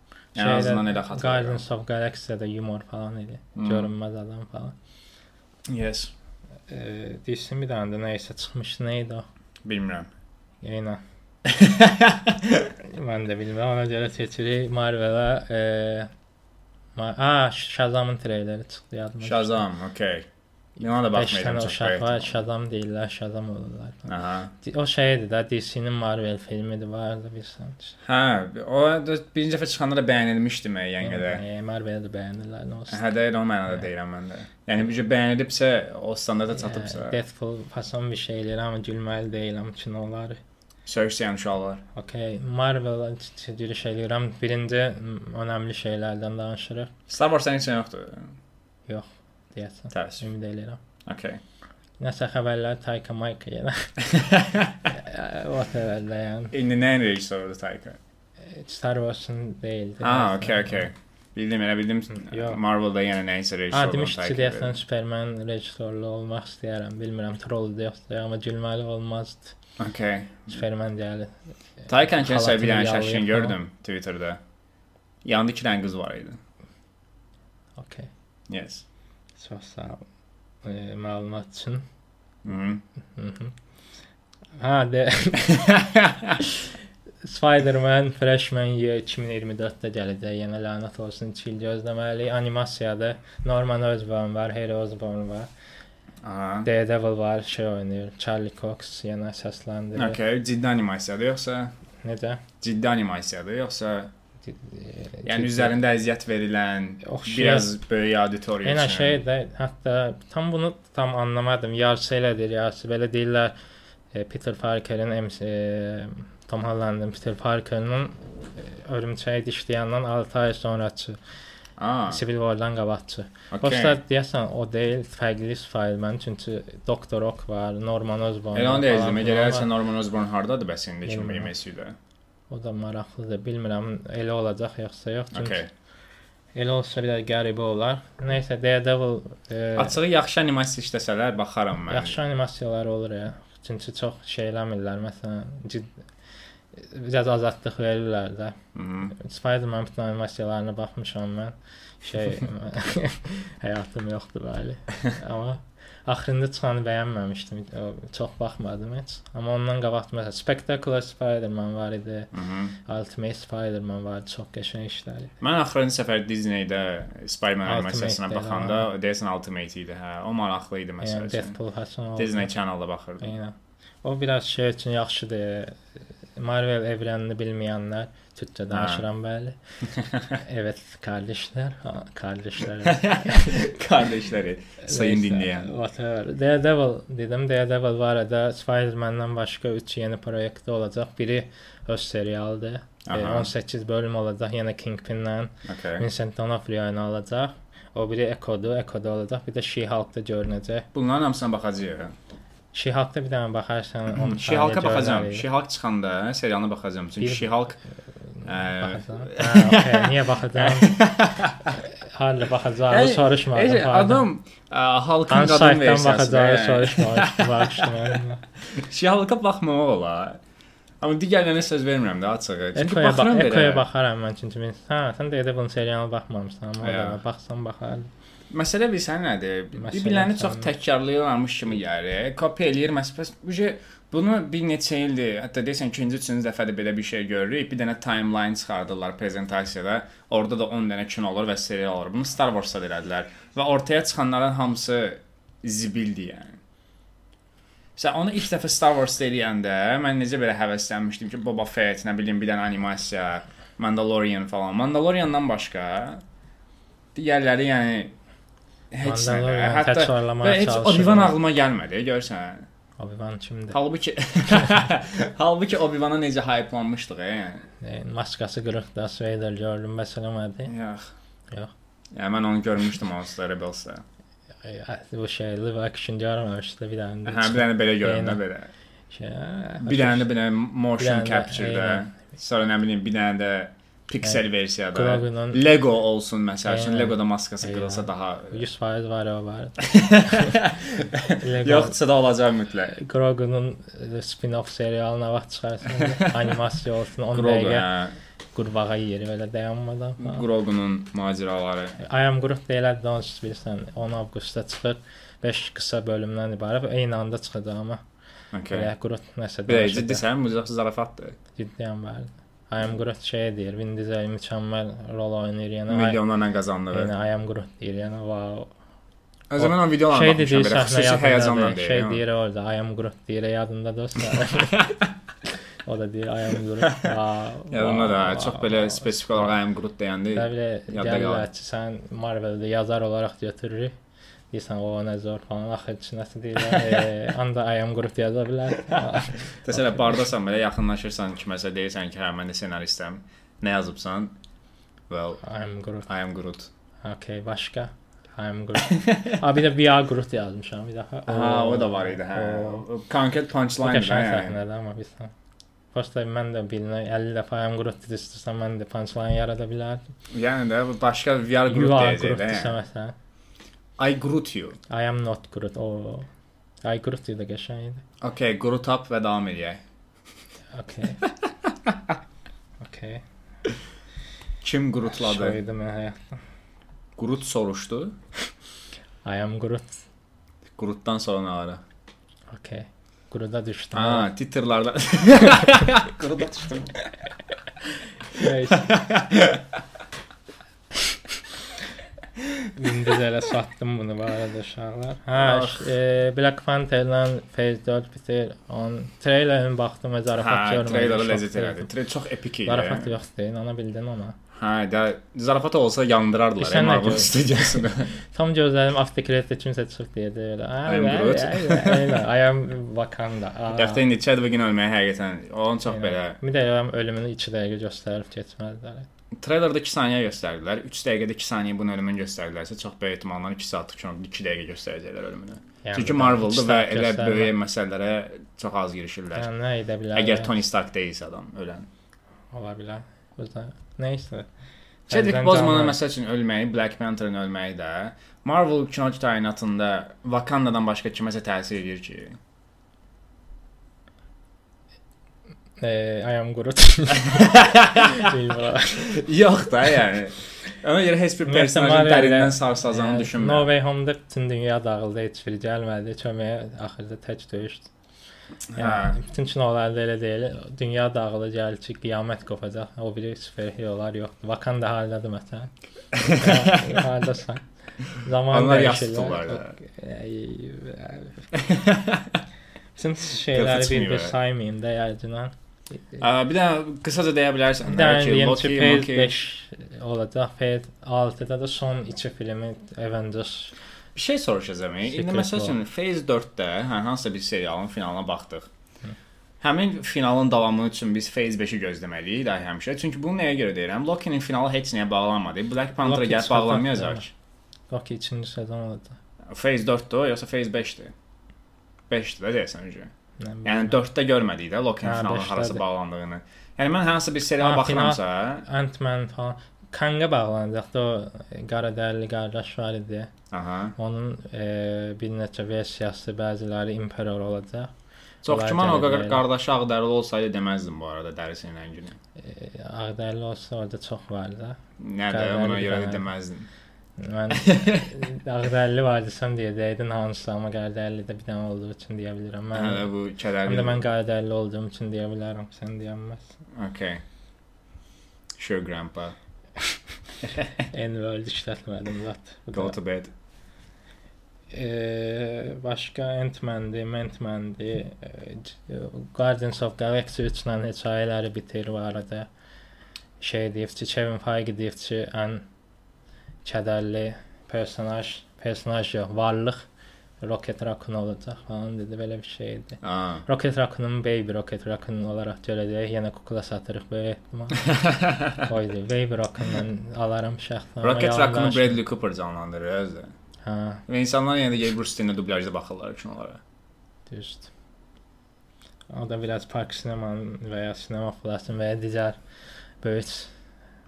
Yəni azından elə xatırlayıram. Guardians of Galaxy-də yumor falan idi. Hmm. Hmm. Görünməz adam falan. Yes, E, DC bir dənə də nəysə çıxmış, nə idi o? bilmirəm. Eynən. Mən də bilmirəm, ona görə seçirik Marvel-ə. E, Ma a, Shazam'ın treyleri çıxdı yadıma. Shazam, okay. Buna da Beş baxmayacam tane çox uşaq var, bəyəm. Shazam deyirlər, Shazam olurlar. Aha. Di- O şeydi də, DC-nin Marvel filmidir, vardı bir sanç. Hə, o da birinci dəfə çıxanda da bəyənilmişdi müəyyən qədər. E, Marvel də bəyənirlər, nə olsun. Hə, də elə o mənada deyirəm mən də. Yəni bir şey bəyənilibsə, o standarta çatıbsa, E, Deadpool fason bir şeyler ama gülməli deyiləm ki, nə olar. söyüşsən uşaqlar. Okay, Marvel giriş eləyirəm. Birinci m, önəmli şeylərdən danışırıq. Star Wars sənin üçün yoxdur. Deyəsən, Təəssüf. ümid eləyirəm. Okay. Nəsə xəbərlər Taika Mike yenə. Whatever də yəni. İndi nə rejissoru Taika? Star Wars'ın deyildi. Ah, okay, okay. Bildim, elə bildim. Yox. Marvel-da yenə nə isə Ha, rejissoru. demiş ki, deyəsən Superman rejissorlu olmaq istəyirəm. Bilmirəm, troll deyəsən, amma gülməli olmazdı. Okay. Superman deyəli. Taykan kəsə Xalatını bir dənə yalıyıb şəkilini falan. şey gördüm Twitterdə. Yanında iki dənə qız var idi. Okay. Yes. Çox sağ ol. E, məlumat üçün. Mhm. Mhm. Ha, de. Spider-Man Freshman Year 2024-də gələcək. Yenə lənət olsun 2 il gözləməliyik. Animasiyada Norman Osborn var, Harry Osborn var. Aha. Daredevil var, şey oynayır. Charlie Cox yenə səsləndirir. Okay. Okay, ciddi animasiyadır yoxsa? Necə? Ciddi animasiyadır yoxsa? E, Yəni üzərində əziyyət verilən, Oxşayır. biraz böyük auditoriya Yenə şey də hətta tam bunu tam anlamadım. Yarısı elədir, yarısı belə deyirlər. E, Peter Parkerin MC e, Tom Holland'ın Peter Parker'ın e, örümçəyi dişləyəndən 6 ay sonraçı Ah, Civil War'dan qabaqçı. Başda okay. deyəsən o deyil, fərqli Spider-Man çünki Dr. Ock var, Norman Osborn. Elə E, onu var deyəcəm. falan filan Gələrsə Norman Osborn hardadır bəs indi ki, Bilmirəm. MCU-də? var. O da maraqlıdır. Bilmirəm elə olacaq yoxsa yox. Çünki Okay. okay. elə olsa bir də qəribə olar. Nəysə Daredevil e, Açığı yaxşı animasiya işləsələr baxaram mən. Yaxşı animasiyalar olur ya. Çünki çox şey eləmirlər. Məsələn, cid biraz azadlıq verirlər də. Mhm. Spider-Man bütün animasiyalarına baxmışam mən. Şey həyatım yoxdur bəli. Amma axırında çıxanı bəyənməmişdim. O, çox baxmadım heç. Amma ondan qabaq məsələn Spectacular Spider-Man var idi. Mhm. Ultimate Spider-Man var, idi, çox qəşəng işləri. Mən axırıncı səfər Disney-də Spider-Man Ultimate animasiyasına idi, baxanda deyəsən Ultimate idi, hə. O maraqlı idi Yəni məsələn. Deadpool Hasan oldu. Disney Channel-da baxırdım. Eynən. O biraz şey üçün yaxşıdır. Marvel evrenini bilmeyenler Türkçe danışıram bəli. evet kardeşler. Ha, kardeşler. Kardeşləri, sayın Neyse, dinləyən. Whatever. Daredevil dedim. Daredevil var ya Spider-Man'dan başka 3 yeni proyekti olacaq. Biri öz serialdır. Aha. E, 18 bölüm olacaq. Yenə Kingpin'lə Okay. Vincent D'Onofrio olacaq. O biri Eko'du. Eko'da olacaq. Bir də She-Hulk'da görünəcək. Bunların hamısına baxacağıq. She-Hulk'da bir dənə baxarsan. onu She-Hulk-a sadəcə baxacam. görmək. She-Hulk çıxanda serialına baxacam. Çünki Bir- She-Hulk Baxacam. ə, Ha, okey, niyə baxacam? Həllə baxacam, Ey, soruşma. Ey, adam ə, Hulk'ın qadın Ansaitdən baxacam, versiyasıdır. soruşma. Baxışdım. She-Hulk-a baxmamaq olar. Amma digərlərinə söz vermirəm də açığı. Çünki Ekoya bax, baxıram Ekoya belə. baxaram mən çünki mən. Ha, sən də Edebun serialına baxmamısan, amma o da Ya. baxsan baxar. Məsələ bilsən nədir? Məsələ Bir-birlərini çox sən- təkrarlayırlarmış kimi gəlir. Kopya eləyir məsələn. Bu şey bunu bir neçə ildir, hətta desən ikinci, üçüncü dəfədir belə bir şey görürük. Bir dənə timeline çıxardırlar prezentasiyada. Orada da 10 dənə kino olur və serial olur. Bunu Star Wars-da da elədilər və ortaya çıxanların hamısı zibildir yəni. Məsələn, onu ilk dəfə Star Wars deyəndə mən necə belə həvəslənmişdim ki, Boba Fett, nə bilim, bir dənə animasiya, Mandalorian falan. Mandaloriandan başqa digərləri yəni heç nə. Mandalorian Hətta təkrarlamağa və heç çalışıram. Obi-Wan ağlıma gəlmədi, görsən. Obi-Wan kimdir? Halbuki Halbuki Obi-Wana necə hype-lanmışdıq, e, yəni. E, maskası qırıq da Vader gördüm məsələmədi. Yox. Yox. Ya mən onu görmüşdüm Monster Rebels'da. E, bu şey live action görməmişdi bir dənə. Hə, bir dənə belə görəndə Eynən. belə. Şey, Bir dənə də belə motion Bir dənə də, capture-də, eynən. sonra nə bilim bir dənə də piksel versiyada. Qulağının- Lego olsun məsəl üçün, Eynən. Lego da maskası Eynən. qırılsa daha. 100% var o var. Lego- Yoxsa da olacaq mütləq. Grogu'nun e, spin-off serialına vaxt çıxarsın. animasiya olsun 10 Grogu, dəqiqə hə, qurbağa yeri belə dayanmadan. falan. Grogu-nun macəraları. I am Groot deyilər danış bilirsən 10 avqustda çıxır. 5 qısa bölümdən ibarət və eyni anda çıxacaq amma. Okay. Belə Groot nəsə Bir də danışacaq. ciddisən, bu çox zarafatdır. Ciddiyəm bəli. I am Groot şey deyir, Vin Diesel mükəmməl rol oynayır yəni. I- Milyonlarla qazandığı. Yəni I am Groot deyir yəni. Wow. O zaman o videolara Şey deyir, baxmışam, belə səhnə xüsusi yadında həyəcanla deyir. Şey deyir. deyir orada, I am Groot deyir yadında dostlar. o da deyir I am Groot. Wow. Yadımda da wow, çox belə wow. spesifik olaraq I am Groot deyəndə Elə bilə Yadda gəlirlər qalan. ki, sən Marvel-də yazar olaraq götürürük. Deyirsən, o nə zor falan, axı içindəsi deyirlər, e, anda I am Groot yaza bilər. Desələ bardasan belə yaxınlaşırsan kiməsə deyirsən ki, hə mən də ssenaristəm. Nə yazıbsan? Well, I am Groot. I am Groot. Okay, başqa. I am Groot. Ha, bir də we are Groot yazmışam bir daha. Ha, o da var idi, hə. Konkret punchline Qəşəng də. səhnədir amma biz Prosta mən də bilinə 50 dəfə I am Groot dedi, istəsən mən də punchline yarada bilərdim. Yəni də başqa VR You Groot are Groot desə deyəcək. məsələn. I Groot you. I am not Groot. O. I Groot idi qəşəng idi. Okay, Groot up və davam edək. Okay. okay. Kim Grootladı? Şoydu mən həyatda. Groot soruşdu. I am Groot. Grootdan sonra nə var? Okay. Groot'a düşdüm. Ha, titrlərdə. Groot'a düşdüm. Neyse. İndi də elə satdım bunu bu arada uşaqlar. Hə, Ax. ş- e, Black Panther-lə Phase 4 bitir. On treylerin baxdım və Hə, zarafat görmədim. treylerə şok ləzzət verdi. elədi. Treyler çox epik idi. Zarafat yoxdur, inana bildin ona. Hə, də zarafat olsa yandırardılar e, Sən nə Marvel görürsən? studiyasını. Tam gözlərim after credit kimsə çıxdı dedi elə. I am Groot. I am Wakanda. Aa. Dəftə indi Chadwick-in ölməyi həqiqətən onun çox Elə. belə. Bir də yəni ölümünü 2 dəqiqə göstərib keçməlidir. Treylerdə 2 saniyə göstərdilər. 3 dəqiqədə 2 saniyə bunun ölümünü göstərdilərsə, çox böyük ehtimalla 2 saatlıq kinoda 2 dəqiqə göstərəcəklər ölümünü. Yəni, Çünki Marvel-da üç və saat elə göstərmə. böyük məsələlərə çox az girişirlər. Yəni nə edə bilər? Əgər Tony Stark deyilsə adam ölən. Ola bilər. Özə. Nəysə. Chadwick Bəzən Boseman-ın canlı- məsəl üçün ölməyi, Black Panther-ın ölməyi də Marvel kino kainatında Wakanda-dan başqa kiməsə təsir edir ki. Eee, Ee, I am Groot. Yox da, yəni. Ona görə heç bir Ümumiyyətlə, personajın Marvel-də- dərindən sarsacağını No düşünmürəm. Way Home-da bütün dünya dağıldı, şey heç biri gəlmədi. Köməyə axırda tək döyüşdü. Hə. Yəni, bütün kinolarda elə deyil. Dünya dağıldı, gəlir ki, qiyamət qopacaq. O biri superherolar yoxdur. Wakanda haldadır məsələn. Yəni, Haldasan. Zaman Onlar dəyişirlər. yas tuturlar da. Ey, Bütün şeyləri çıxmıyor, hə. bir-bir saymayın da yəcindən. Ə, Bir də qısaca deyə bilərsən Bir də dənə ki, deyim ki, Loki, Phase Loki 5 olacaq. Phase 6-da da son 2 filmi Avengers. bir şey soruşacağam. İndi Secret məsəl üçün Phase 4-də hə, hansısa bir serialın finalına baxdıq. Həmin finalın davamı üçün biz Phase 5-i gözləməliyik də həmişə. Çünki bunu nəyə görə deyirəm? Loki-nin finalı heç nəyə bağlanmadı. Black Panther-a Loki gəlib çıxacaq, bağlanmayacaq. yəni. Loki 2-ci sezon olacaq. Phase 4-dür yoxsa Phase 5-dir? 5-dir də deyəsən öncə. Nə bileyim. Yəni 4-də görmədik də Loki-nin Hə, finalına harasa 5-dədir. bağlandığını. Yəni mən hansısa bir seriala Ha, baxıramsa, Ant-Man falan. Kanga bağlanacaqdı o qara dərli qardaş var idi. aha. Onun e, bir neçə versiyası bəziləri imperator olacaq. Çox Olay güman o gələ qar- bilər. qardaşı ağdərli olsaydı deməzdim bu arada dərsin rəngini. E, Ağdərli olsa orada çox var da. Nə də Qardaşı ona görə bir də dənə. deməzdim. Mən Ağdərli var desəm deyə deyidin hansısa amma Qaradərli də bir dənə olduğu üçün deyə bilirəm. Mən Hələ bu Həm də kədərli. mən qaydəli olduğum üçün deyə bilərəm, sən deyə bilməzsən. Okay. Sure grandpa. N-word işlətmədim zət. Bu da- Go to bed. Eee, başqa Ant-Man-di, Ant-Man-di, eh, Guardians of Galaxy 3 ilə hekayələri bitir bu arada. Şey deyib ki, Kevin Feige deyib ki, ən kədərli personaj, personaj yox, varlıq Rocket Raccoon olacaq falan dedi, belə bir şey idi. Aa. Rocket Raccoon-un Baby Rocket Raccoon olaraq görəcək, yenə kukla satırıq böyük ehtimal. Oydu, Baby Raccoon-dan alaram şəxsən. Rocket Raccoon Bradley Cooper canlandırır özü. Hə, Və insanlar yenə də Bruce Lee-nə dublyajda baxırlar üçün onlara. Düzdür. O da biraz Park Sinema'nın və ya Sinema Plus-ın və ya digər böyük